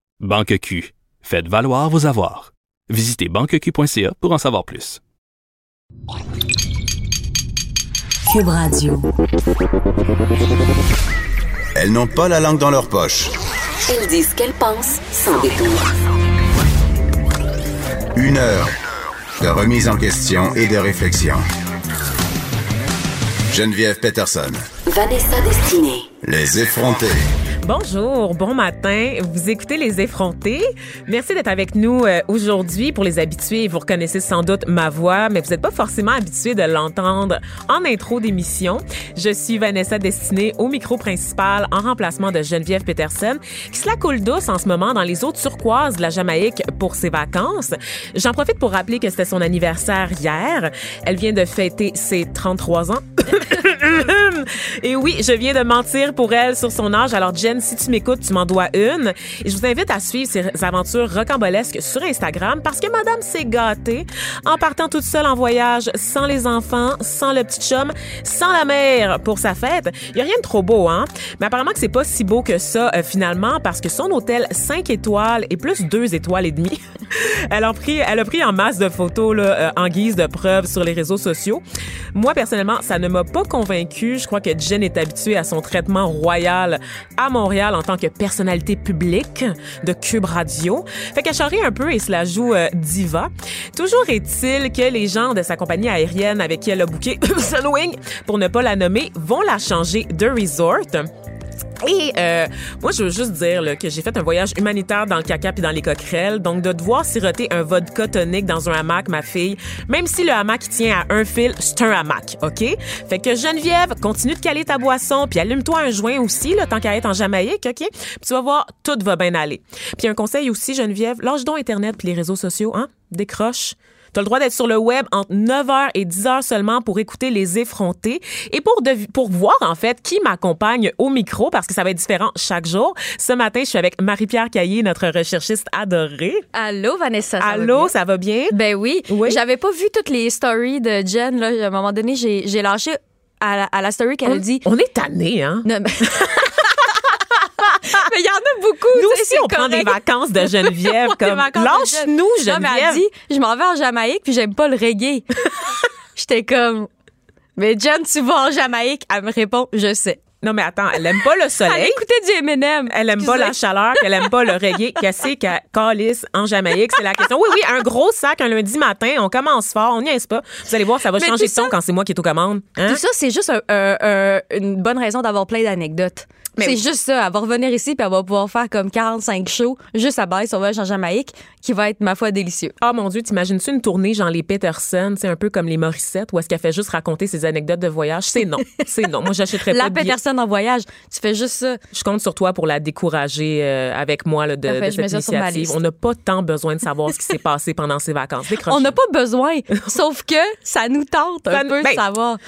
Banque Q. Faites valoir vos avoirs. Visitez banqueq.ca pour en savoir plus. Cube Radio. Elles n'ont pas la langue dans leur poche. Elles disent ce qu'elles pensent sans détour. Une heure de remise en question et de réflexion. Geneviève Peterson. Vanessa Destinée. Les effrontés. Bonjour, bon matin. Vous écoutez Les Effrontés. Merci d'être avec nous euh, aujourd'hui. Pour les habitués, vous reconnaissez sans doute ma voix, mais vous n'êtes pas forcément habitué de l'entendre en intro d'émission. Je suis Vanessa Destinée au micro principal en remplacement de Geneviève Peterson, qui se la coule douce en ce moment dans les eaux turquoises de la Jamaïque pour ses vacances. J'en profite pour rappeler que c'était son anniversaire hier. Elle vient de fêter ses 33 ans. Et oui, je viens de mentir pour elle sur son âge. Alors, Jen, si tu m'écoutes, tu m'en dois une. Et je vous invite à suivre ses aventures rocambolesques sur Instagram parce que madame s'est gâtée en partant toute seule en voyage, sans les enfants, sans le petit chum, sans la mère pour sa fête. Il y a rien de trop beau, hein? Mais apparemment que c'est pas si beau que ça, euh, finalement, parce que son hôtel 5 étoiles et plus 2 étoiles et demie, elle, a pris, elle a pris en masse de photos là, euh, en guise de preuve sur les réseaux sociaux. Moi, personnellement, ça ne m'a pas convaincue. Je crois que Jen est habituée à son traitement royal à Montréal en tant que personnalité publique de Cube Radio. Fait qu'elle charrie un peu et se la joue euh, diva. Toujours est-il que les gens de sa compagnie aérienne avec qui elle a booké Sunwing, pour ne pas la nommer, vont la changer de resort. Et euh, moi, je veux juste dire que j'ai fait un voyage humanitaire dans le caca puis dans les coquerelles. Donc, de devoir siroter un vodka tonique dans un hamac, ma fille, même si le hamac tient à un fil, c'est un hamac, OK? Fait que Geneviève, continue de caler ta boisson puis allume-toi un joint aussi, là, tant qu'à être en Jamaïque, OK? Puis tu vas voir, tout va bien aller. Puis un conseil aussi, Geneviève, lâche donc Internet puis les réseaux sociaux, hein? Décroche. Tu as le droit d'être sur le web entre 9h et 10h seulement pour écouter les effrontés et pour, dev- pour voir, en fait, qui m'accompagne au micro parce que ça va être différent chaque jour. Ce matin, je suis avec Marie-Pierre Caillé, notre recherchiste adorée. Allô, Vanessa. ça Allô, ça va bien? Ben oui. Oui. J'avais pas vu toutes les stories de Jen. Là. À un moment donné, j'ai lâché à la, à la story qu'elle dit. on est tannés, hein? Non, mais... mais il y en a beaucoup. Nous aussi, on prend des vacances de Geneviève. Comme, lâche-nous, Non, mais elle Geneviève. dit, je m'en vais en Jamaïque puis j'aime pas le reggae. J'étais comme, mais Jen, tu vas en Jamaïque? Elle me répond, je sais. Non, mais attends, elle aime pas le Elle soleil. écoutait du Eminem. Elle aime pas la chaleur, elle aime pas le reggae. Qu'est-ce qu'elle calisse en Jamaïque? C'est la question. Oui, oui, un gros sac un lundi matin. On commence fort. On n'y est pas. Vous allez voir, ça va Mais changer de ton ça- quand c'est moi qui est aux commandes. Hein? Tout ça, c'est juste un- un- un- une bonne raison d'avoir plein d'anecdotes. C'est oui. juste ça. Elle va revenir ici puis elle va pouvoir faire comme 45 shows juste à base son voyage en Jamaïque qui va être, ma foi, délicieux. Ah mon Dieu, t'imagines-tu une tournée genre les Peterson, c'est un peu comme les Morissette, où est-ce qu'elle fait juste raconter ses anecdotes de voyage? C'est non. C'est non. Moi, j'achèterais pas de billets. En voyage, tu fais juste ça. Je compte sur toi pour la décourager euh, avec moi là, de, Parfait, de cette initiative. On n'a pas tant besoin de savoir ce qui s'est passé pendant ses vacances. Décroche. On n'a pas besoin, sauf que ça nous tente un Ça- peu ben, de savoir.